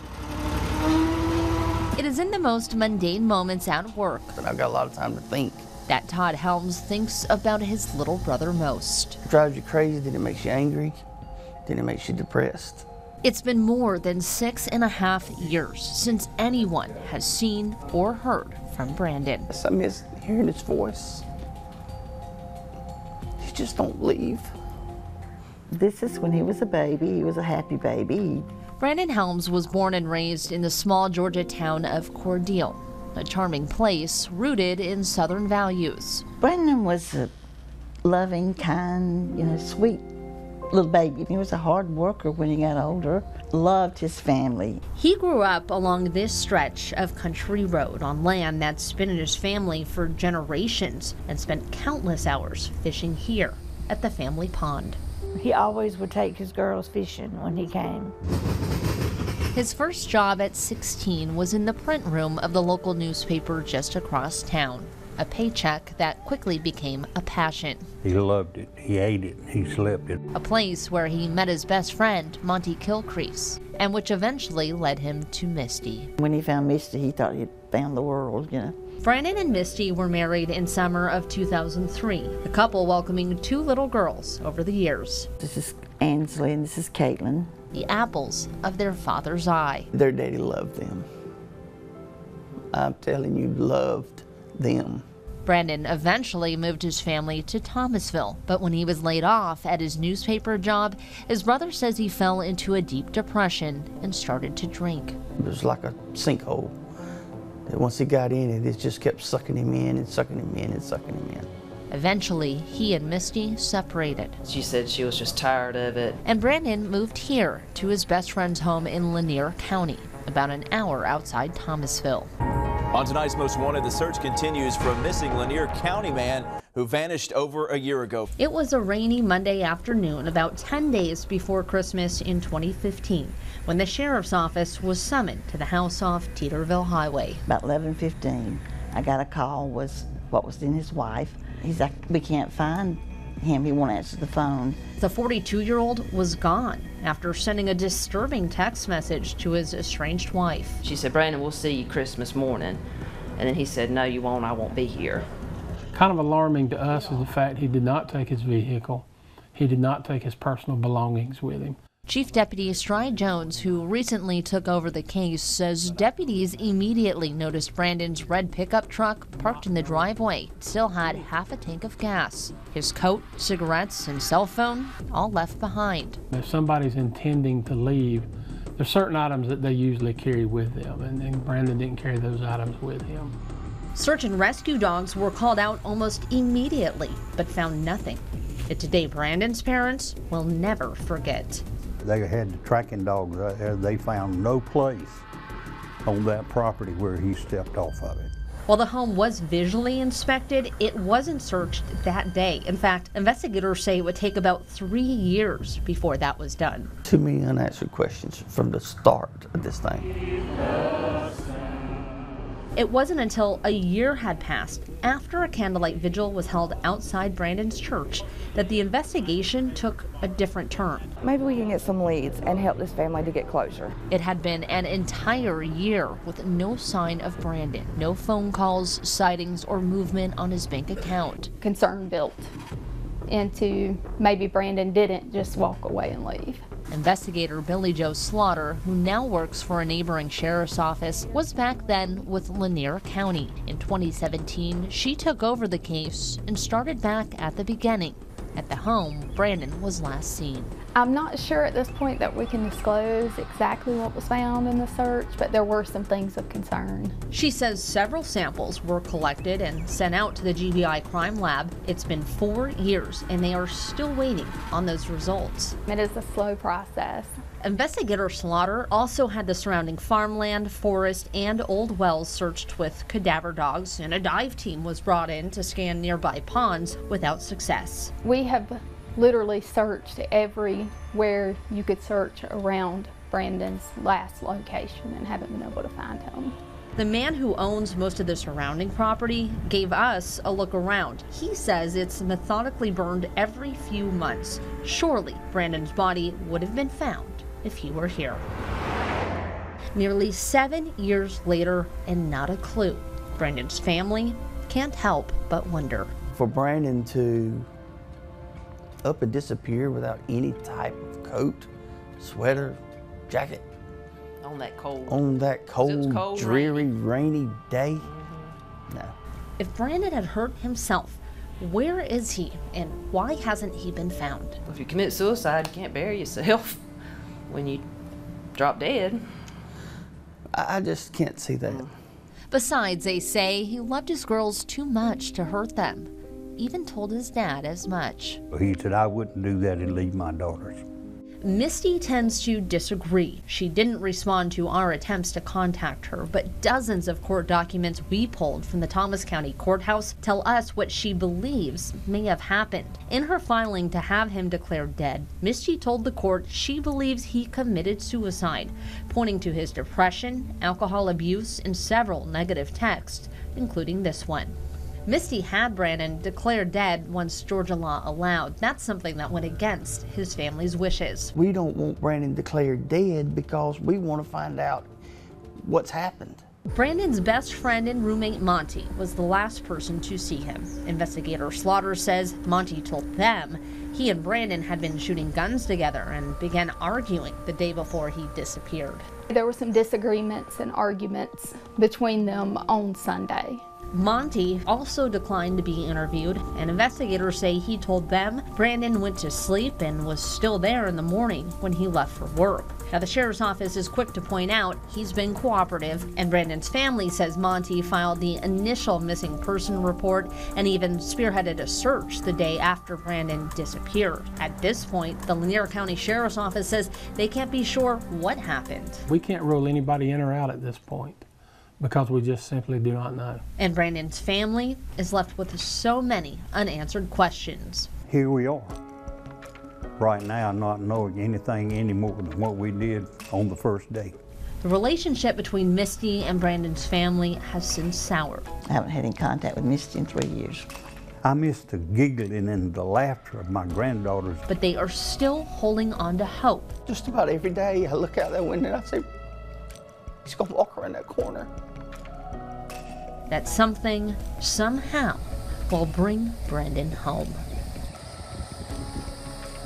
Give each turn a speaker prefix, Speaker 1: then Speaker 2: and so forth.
Speaker 1: It is in the most mundane moments at work.
Speaker 2: I've got a lot of time to think.
Speaker 1: That Todd Helms thinks about his little brother most.
Speaker 2: It drives you crazy, then it makes you angry then it makes you depressed.
Speaker 1: It's been more than six and a half years since anyone has seen or heard from Brandon.
Speaker 2: I miss hearing his voice. He just don't leave.
Speaker 3: This is when he was a baby. He was a happy baby.
Speaker 1: Brandon Helms was born and raised in the small Georgia town of Cordele, a charming place rooted in Southern values.
Speaker 3: Brandon was a loving, kind, you know, sweet little baby. He was a hard worker when he got older, loved his family.
Speaker 1: He grew up along this stretch of country road on land that's been in his family for generations and spent countless hours fishing here at the family pond.
Speaker 4: He always would take his girls fishing when he came.
Speaker 1: His first job at 16 was in the print room of the local newspaper just across town a paycheck that quickly became a passion.
Speaker 5: He loved it. He ate it. He slept it.
Speaker 1: A place where he met his best friend, Monty Kilcrease, and which eventually led him to Misty.
Speaker 3: When he found Misty, he thought he'd found the world, you know.
Speaker 1: Brandon and Misty were married in summer of 2003, the couple welcoming two little girls over the years.
Speaker 3: This is Ansley and this is Caitlin.
Speaker 1: The apples of their father's eye.
Speaker 2: Their daddy loved them. I'm telling you, loved them.
Speaker 1: Brandon eventually moved his family to Thomasville, but when he was laid off at his newspaper job, his brother says he fell into a deep depression and started to drink.
Speaker 2: It was like a sinkhole. And once he got in it, it just kept sucking him in and sucking him in and sucking him in.
Speaker 1: Eventually, he and Misty separated.
Speaker 6: She said she was just tired of it.
Speaker 1: And Brandon moved here to his best friend's home in Lanier County, about an hour outside Thomasville.
Speaker 7: On tonight's Most Wanted, the search continues for a missing Lanier County man who vanished over a year ago.
Speaker 1: It was a rainy Monday afternoon about 10 days before Christmas in 2015 when the sheriff's office was summoned to the house off Teeterville Highway.
Speaker 3: About 11:15, I got a call was what was in his wife. He's like, we can't find him. He won't answer the phone.
Speaker 1: The 42 year old was gone after sending a disturbing text message to his estranged wife.
Speaker 6: She said, Brandon, we'll see you Christmas morning. And then he said, No, you won't. I won't be here.
Speaker 8: Kind of alarming to us is the fact he did not take his vehicle. He did not take his personal belongings with him.
Speaker 1: Chief Deputy Stride Jones, who recently took over the case, says deputies immediately noticed Brandon's red pickup truck parked in the driveway still had half a tank of gas. His coat, cigarettes, and cell phone all left behind.
Speaker 8: If somebody's intending to leave, there's certain items that they usually carry with them, and, and Brandon didn't carry those items with him.
Speaker 1: Search and rescue dogs were called out almost immediately, but found nothing. today Brandon's parents will never forget.
Speaker 5: They had the tracking dogs out there. They found no place on that property where he stepped off of it.
Speaker 1: While the home was visually inspected, it wasn't searched that day. In fact, investigators say it would take about three years before that was done.
Speaker 2: Too many unanswered questions from the start of this thing.
Speaker 1: It wasn't until a year had passed, after a candlelight vigil was held outside Brandon's church, that the investigation took a different turn.
Speaker 9: Maybe we can get some leads and help this family to get closure.
Speaker 1: It had been an entire year with no sign of Brandon, no phone calls, sightings, or movement on his bank account.
Speaker 10: Concern built into maybe Brandon didn't just walk away and leave.
Speaker 1: Investigator Billy Joe Slaughter, who now works for a neighboring sheriff's office, was back then with Lanier County. In 2017, she took over the case and started back at the beginning at the home Brandon was last seen.
Speaker 10: I'm not sure at this point that we can disclose exactly what was found in the search, but there were some things of concern.
Speaker 1: She says several samples were collected and sent out to the GBI crime lab. It's been four years and they are still waiting on those results.
Speaker 10: It is a slow process.
Speaker 1: Investigator Slaughter also had the surrounding farmland, forest, and old wells searched with cadaver dogs, and a dive team was brought in to scan nearby ponds without success.
Speaker 10: We have literally searched everywhere you could search around Brandon's last location and haven't been able to find him.
Speaker 1: The man who owns most of the surrounding property gave us a look around. He says it's methodically burned every few months. Surely Brandon's body would have been found if he were here. Nearly seven years later, and not a clue. Brandon's family can't help but wonder.
Speaker 2: For Brandon to up and disappear without any type of coat, sweater, jacket,
Speaker 6: On that cold.
Speaker 2: on that cold,
Speaker 6: cold,
Speaker 2: dreary, rainy day, mm-hmm. no.
Speaker 1: If Brandon had hurt himself, where is he and why hasn't he been found?
Speaker 6: If you commit suicide, you can't bury yourself when you drop dead.
Speaker 2: I, I just can't see that. Mm.
Speaker 1: Besides, they say he loved his girls too much to hurt them. Even told his dad as much.
Speaker 5: He said, I wouldn't do that and leave my daughters.
Speaker 1: Misty tends to disagree. She didn't respond to our attempts to contact her, but dozens of court documents we pulled from the Thomas County Courthouse tell us what she believes may have happened. In her filing to have him declared dead, Misty told the court she believes he committed suicide, pointing to his depression, alcohol abuse, and several negative texts, including this one. Misty had Brandon declared dead once Georgia law allowed. That's something that went against his family's wishes.
Speaker 2: We don't want Brandon declared dead because we want to find out what's happened.
Speaker 1: Brandon's best friend and roommate Monty was the last person to see him. Investigator Slaughter says Monty told them he and Brandon had been shooting guns together and began arguing the day before he disappeared.
Speaker 10: There were some disagreements and arguments between them on Sunday.
Speaker 1: Monty also declined to be interviewed, and investigators say he told them Brandon went to sleep and was still there in the morning when he left for work. Now, the sheriff's office is quick to point out he's been cooperative, and Brandon's family says Monty filed the initial missing person report and even spearheaded a search the day after Brandon disappeared. At this point, the Lanier County Sheriff's Office says they can't be sure what happened.
Speaker 8: We can't rule anybody in or out at this point because we just simply do not know.
Speaker 1: And Brandon's family is left with so many unanswered questions.
Speaker 5: Here we are, right now, not knowing anything any more than what we did on the first day.
Speaker 1: The relationship between Misty and Brandon's family has since soured.
Speaker 3: I haven't had any contact with Misty in three years.
Speaker 5: I miss the giggling and the laughter of my granddaughters.
Speaker 1: But they are still holding on to hope.
Speaker 2: Just about every day I look out that window and I say, he's going to walk around that corner.
Speaker 1: that something, somehow, will bring Brandon home.